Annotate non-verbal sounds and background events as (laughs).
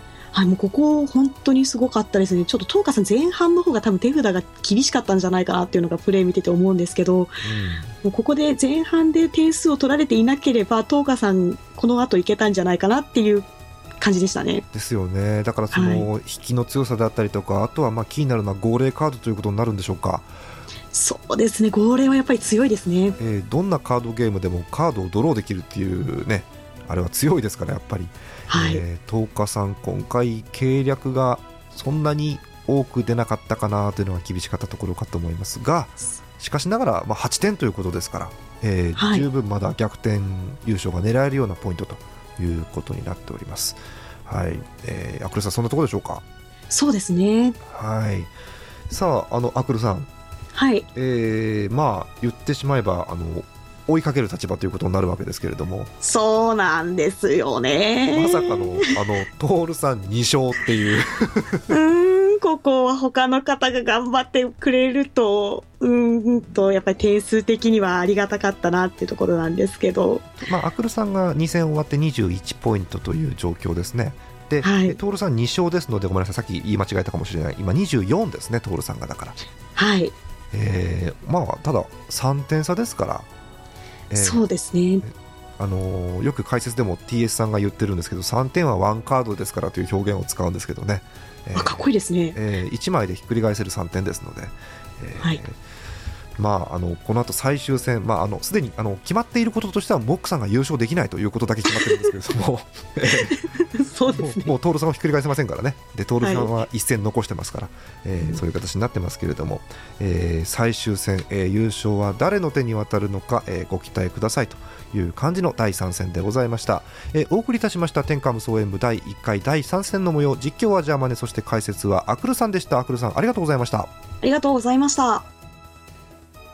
はい、もうここ本当にすごかったですね。ちょっと東花さん前半の方が多分手札が厳しかったんじゃないかなっていうのがプレイ見てて思うんですけど、もうここで前半で点数を取られていなければ東花さんこの後いけたんじゃないかなっていう感じでしたね。ですよねだからその引きの強さであったりとか、あとはまあ気になるのは号令カードということになるんでしょうか、そうですね。号令はやっぱり強いですね。えーどんなカードゲームでもカードをドローできるっていうねあれは強いですからやっぱり、はい。えー、10日さん今回計略がそんなに多く出なかったかなというのが厳しかったところかと思いますがしかしながら、まあ、8点ということですから、えーはい十分まだ逆転優勝が狙えるようなポイントということになっております。はい、えー、アクルさんそんなところでしょうか。そうですね。はい。さあ、あのアクルさん、はい。えー、まあ言ってしまえばあの追いかける立場ということになるわけですけれども、そうなんですよね。まさかのあのトールさん2勝っていう。うーん、ここは他の方が頑張ってくれると、うーんと、やっぱり点数的にはありがたかったなっていうところなんですけど、まあ、アクルさんが2戦終わって21ポイントという状況ですね。で、はいえトールさん2勝ですので、ごめんなさい、さっき言い間違えたかもしれない、今24ですね、トールさんがだから。はい、えーまあ、ただ3点差ですから、えーそうですね。あのーよく解説でも TS さんが言ってるんですけど、3点はワンカードですからという表現を使うんですけどね。えーあ、かっこいいですね。え1枚でひっくり返せる3点ですので、えーはいまあ、あのこの後最終戦、まあ、あのすでにあの決まっていることとしてはモックさんが優勝できないということだけ決まってるんですけれどもえー (laughs) そうでもすねう。もう徹さんをひっくり返せませんからねで徹さんは一戦残してますから、えーそういう形になってますけれども、えー最終戦、えー優勝は誰の手に渡るのか、えーご期待くださいという感じの第3戦でございました。えーお送りいたしました天下無双演舞第1回第3戦の模様実況はジャーマネそして解説はアクルさんでしたアクルさんありがとうございましたありがとうございました。